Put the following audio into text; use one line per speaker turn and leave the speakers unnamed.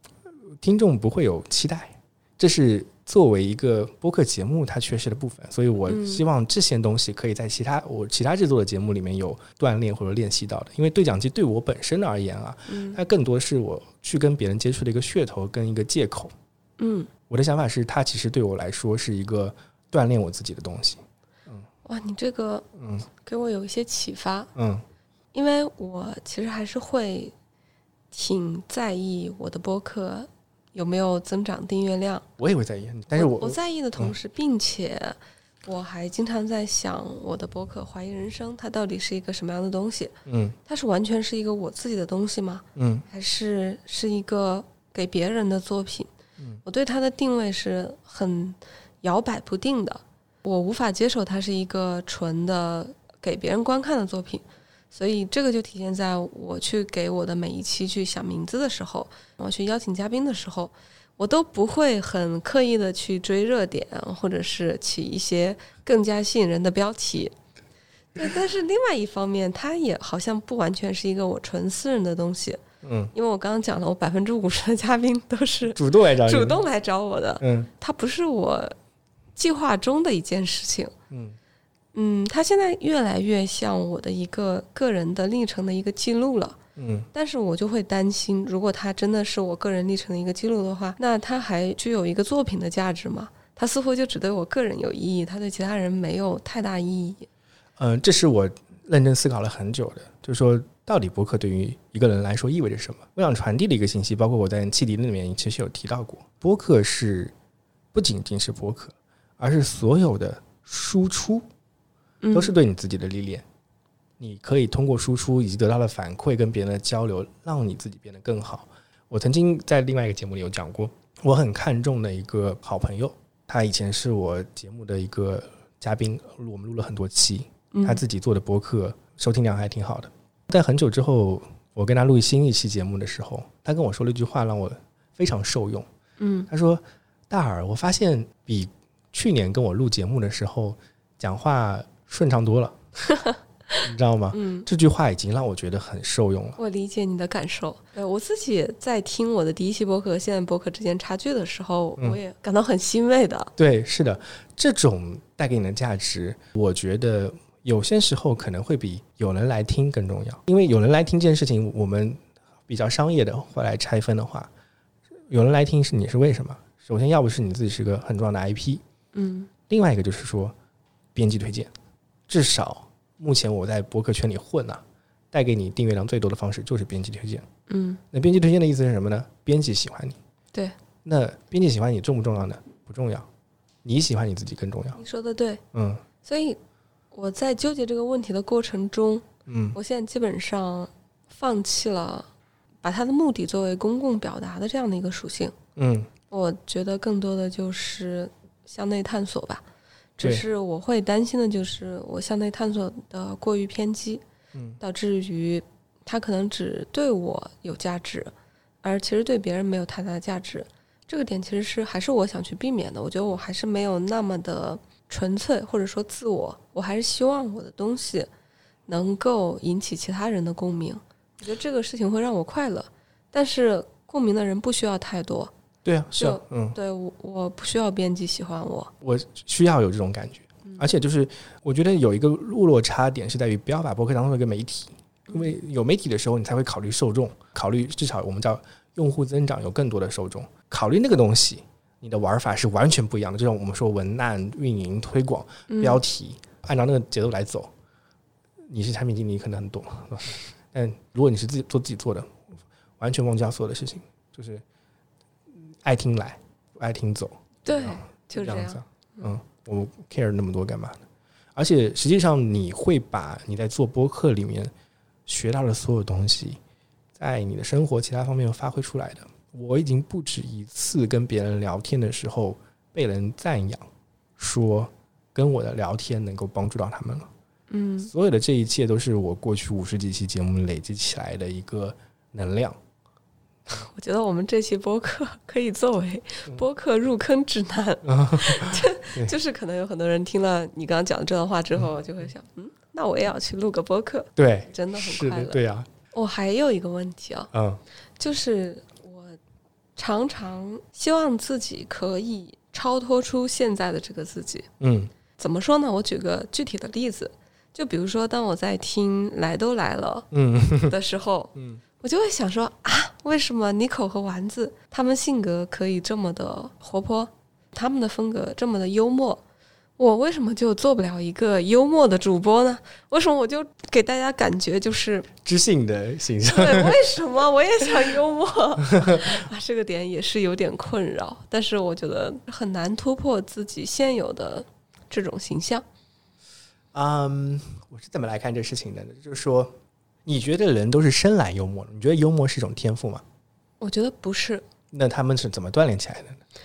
呃听众不会有期待，这是作为一个播客节目它缺失的部分，所以我
嗯
希望这些东西可以在其他我其他制作的节目里面有锻炼或者练习到的，因为对讲机对我本身而言啊，
嗯
它更多是我去跟别人接触的一个噱头跟一个借口。
嗯，
我的想法是，它其实对我来说是一个锻炼我自己的东西。
哇，你这个
嗯
给我有一些启发，
嗯
因为我其实还是会挺在意我的播客有没有增长订阅量。
我也会在意，但是
我
我嗯
在意的同时，并且我还经常在想我的博客《怀疑人生》，它到底是一个什么样的东西？
嗯
它是完全是一个我自己的东西吗？
嗯
还是是一个给别人的作品？我对它的定位是很摇摆不定的，我无法接受它是一个纯的给别人观看的作品。所以这个就体现在我去给我的每一期去想名字的时候，我去邀请嘉宾的时候，我都不会很刻意的去追热点，或者是起一些更加吸引人的标题。对，但是另外一方面，它也好像不完全是一个我纯私人的东西，
嗯，
因为我刚刚讲了，我百分之五十的 嘉宾都是
主动来找你，
主动来找我的，
嗯
它不是我计划中的一件事情。
嗯
嗯，它现在越来越像我的一个个人的历程的一个记录了。
嗯
但是我就会担心，如果它真的是我个人历程的一个记录的话，那它还具有一个作品的价值吗？它似乎就只对我个人有意义，它对其他人没有太大意义。
嗯，这是我认真思考了很久的，就是说到底博客对于一个人来说意味着什么？我想传递的一个信息，包括我在汽笛里面其实有提到过，播客是不仅仅是播客，而是所有的输出
嗯
都是对你自己的历练。你可以通过输出以及得到的反馈跟别人的交流，让你自己变得更好。我曾经在另外一个节目里有讲过，我很看重的一个好朋友，他以前是我节目的一个嘉宾，我们录了很多期，
嗯
他自己做的播客收听量还挺好的。在很久之后，我跟他录新一期节目的时候，他跟我说了一句话，让我非常受用。
嗯
他说：“大耳，我发现比去年跟我录节目的时候讲话顺畅多 了，你知道吗？”
嗯，
这句话已经让我觉得很受用了。
我理解你的感受。对我自己在听我的第一期播客和现在播客之间差距的时候，
嗯
我也感到很欣慰的。
对，是的，这种带给你的价值，我觉得有些时候可能会比有人来听更重要，因为有人来听这件事情，我们比较商业的会来拆分的话，有人来听是你是为什么？首先，要不是你自己是个很重要的 IP，
嗯
另外一个就是说，编辑推荐，至少目前我在博客圈里混啊，带给你订阅量最多的方式就是编辑推荐。
嗯
那编辑推荐的意思是什么呢？编辑喜欢你。
对。
那编辑喜欢你重不重要呢？不重要，你喜欢你自己更重要。
你说的对，
嗯
所以我在纠结这个问题的过程中，
嗯
我现在基本上放弃了把它的目的作为公共表达的这样的一个属性。
嗯
我觉得更多的就是向内探索吧。只
对
是我会担心的就是我向内探索的过于偏激，
嗯
导致于它可能只对我有价值，而其实对别人没有太大的价值。这个点其实是还是我想去避免的。我觉得我还是没有那么的纯粹，或者说自我。我还是希望我的东西能够引起其他人的共鸣。我觉得这个事情会让我快乐，但是共鸣的人不需要太多。
对啊，是啊嗯，
对我，我不需要编辑喜欢我。
我需要有这种感觉。而且就是，我觉得有一个落落差点是在于，不要把博客当做一个媒体，因为有媒体的时候，你才会考虑受众，考虑至少我们叫用户增长有更多的受众，考虑那个东西，你的玩法是完全不一样的。就像我们说文案、运营、推广、
嗯
标题，按照那个节奏来走，你是产品经理，可能很懂，对吧 但如果你是自己做自己做的，完全忘记掉所有的事情，就是嗯爱听来，不爱听走。
对
啊，
就这
这
样
子。。嗯，我 care 那么多干嘛呢？而且实际上，你会把你在做播客里面学到的所有东西，在你的生活其他方面发挥出来的。我已经不止一次跟别人聊天的时候被人赞扬，说跟我的聊天能够帮助到他们了。
嗯
所有的这一切都是我过去五十几期节目累积起来的一个能量。
我觉得我们这期播客 可以作为播客入坑指南，就就是可能有很多人听了你刚刚讲的这段话之后，就会想，嗯，那我也要去录个播客。
对，
真的很
是
快
的，
乐
对呀、
我还有一个问题啊，
嗯
就是我常常希望自己可以超脱出现在的这个自己。
嗯
怎么说呢？我举个具体的例子，就比如说，当我在听《来都来了》
嗯
的时候，
嗯
我就会想说啊，为什么妮蔻和丸子他们性格可以这么的活泼，他们的风格这么的幽默，我为什么就做不了一个幽默的主播呢？为什么我就给大家感觉就是
知性的形象。
对， 为什么我也想幽默啊？这个点也是有点困扰，但是我觉得很难突破自己现有的这种形象。
嗯，我是怎么来看这事情的呢？就是说，你觉得人都是生来幽默的？你觉得幽默是一种天赋吗？
我觉得不是，
那他们是怎么锻炼起来的呢？